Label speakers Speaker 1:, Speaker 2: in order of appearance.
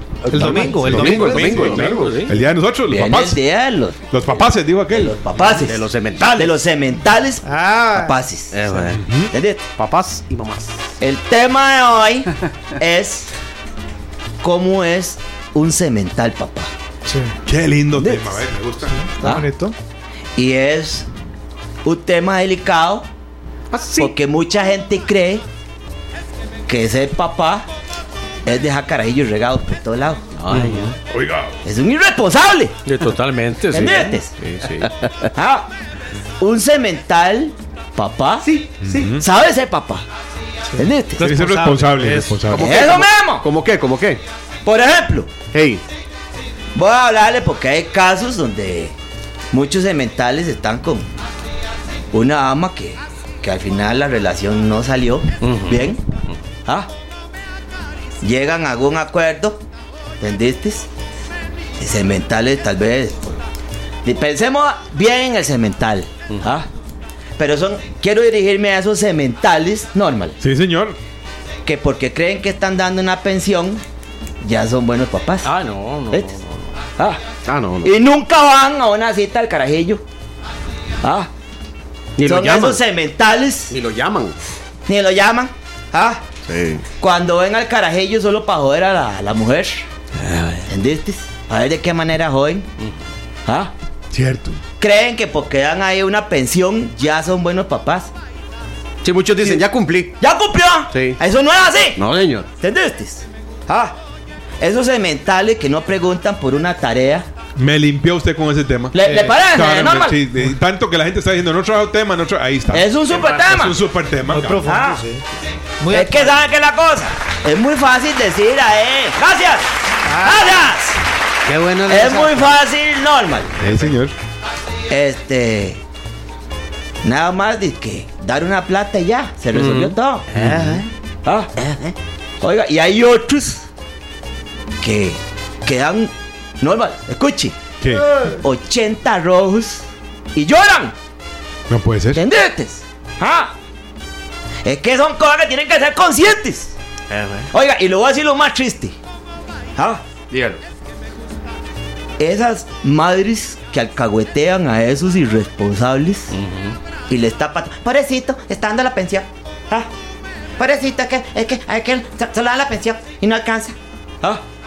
Speaker 1: El domingo, el domingo.
Speaker 2: Domingo, el domingo,
Speaker 3: domingo,
Speaker 2: claro.
Speaker 3: sí.
Speaker 2: El día de nosotros, los
Speaker 4: Viene
Speaker 2: papás.
Speaker 4: el Día de los,
Speaker 2: Los papás, digo
Speaker 4: de
Speaker 2: aquel.
Speaker 4: los papaces.
Speaker 3: De los cementales.
Speaker 4: De los cementales
Speaker 1: Ah.
Speaker 4: papaces. ¿Entendés?
Speaker 1: Papás y mamás.
Speaker 4: El tema de hoy es cómo es un cemental papá.
Speaker 1: Sí.
Speaker 2: Qué lindo tema,
Speaker 5: ¿eh?
Speaker 2: a ver, me gusta.
Speaker 1: Está
Speaker 4: ¿Ah?
Speaker 1: bonito.
Speaker 4: Y es un tema delicado
Speaker 1: Ah,
Speaker 4: porque mucha gente cree que ser papá es dejar carajillos regados por todos lados.
Speaker 2: Oiga,
Speaker 4: Es un irresponsable.
Speaker 3: Sí, Totalmente, sí.
Speaker 4: ¿Entendés?
Speaker 3: Sí, sí.
Speaker 4: Ah, un cemental papá sí, sí. sabe ser papá. ¿Entendiste?
Speaker 2: tiene que ser responsable,
Speaker 1: Es-
Speaker 2: responsable.
Speaker 4: Eso mismo.
Speaker 6: ¿Cómo qué? ¿Cómo qué?
Speaker 4: Por ejemplo,
Speaker 6: Hey,
Speaker 4: voy a hablarle porque hay casos donde muchos cementales están con una ama que, que al final la relación no salió bien. Ah, llegan a algún acuerdo, ¿entendiste? Y cementales tal vez. y Pensemos bien en el cemental. ah. Pero son, quiero dirigirme a esos cementales normal,
Speaker 2: Sí, señor.
Speaker 4: que porque creen que están dando una pensión, ya son buenos papás.
Speaker 3: Ah, no, no. no,
Speaker 4: ¿Ves?
Speaker 3: no.
Speaker 4: Ah,
Speaker 6: ah, no, no.
Speaker 4: Y nunca van a una cita al carajillo. Ah.
Speaker 6: Ni lo
Speaker 4: Son
Speaker 6: llaman.
Speaker 4: esos cementales.
Speaker 6: Ni lo llaman.
Speaker 4: Ni lo llaman. Ah.
Speaker 6: Sí.
Speaker 4: Cuando ven al carajillo solo para joder a la, a la mujer.
Speaker 6: Ah,
Speaker 4: ¿Entendiste? A ver de qué manera joden.
Speaker 6: Mm.
Speaker 4: Ah.
Speaker 2: Cierto.
Speaker 4: Creen que porque dan ahí una pensión ya son buenos papás.
Speaker 6: Sí, muchos dicen, ya cumplí.
Speaker 4: ¡Ya cumplió!
Speaker 6: Sí.
Speaker 4: Eso no es así.
Speaker 6: No, señor.
Speaker 4: ¿Entendiste? Ah. Esos cementales que no preguntan por una tarea.
Speaker 2: Me limpió usted con ese tema. Eh,
Speaker 4: ¿Le, ¿le parece?
Speaker 2: Claro,
Speaker 4: Normal?
Speaker 2: sí, de- tanto que la gente está diciendo, no trajo tema, no trajo. Ahí está.
Speaker 4: Es un super tema.
Speaker 2: Es un super tema.
Speaker 1: Muy
Speaker 2: cabrón.
Speaker 1: profundo,
Speaker 4: Ah.
Speaker 1: sí. Muy
Speaker 4: es que saben que la cosa es muy fácil decir a él. ¡Gracias! ¡Gracias!
Speaker 6: Qué bueno.
Speaker 4: Es muy fácil, normal.
Speaker 2: Sí, Eh, señor.
Speaker 4: Este. Nada más de que dar una plata y ya. Se resolvió todo. Mm. Eh, Ah. Oiga, y hay otros que, que dan. Normal, escuche.
Speaker 2: ¿Qué?
Speaker 4: 80 rojos y lloran.
Speaker 2: No puede ser.
Speaker 4: ¿Entendiste?
Speaker 3: ¡Ah!
Speaker 4: Es que son cosas que tienen que ser conscientes. Oiga, y lo voy a decir lo más triste. ¿Ah?
Speaker 3: Dígalo.
Speaker 4: Esas madres que alcahuetean a esos irresponsables y les tapan. Pobrecito, está dando la pensión. ¿Ah? Pobrecito, es que, es que, es que se, se le da la pensión y no alcanza. ¿Ah?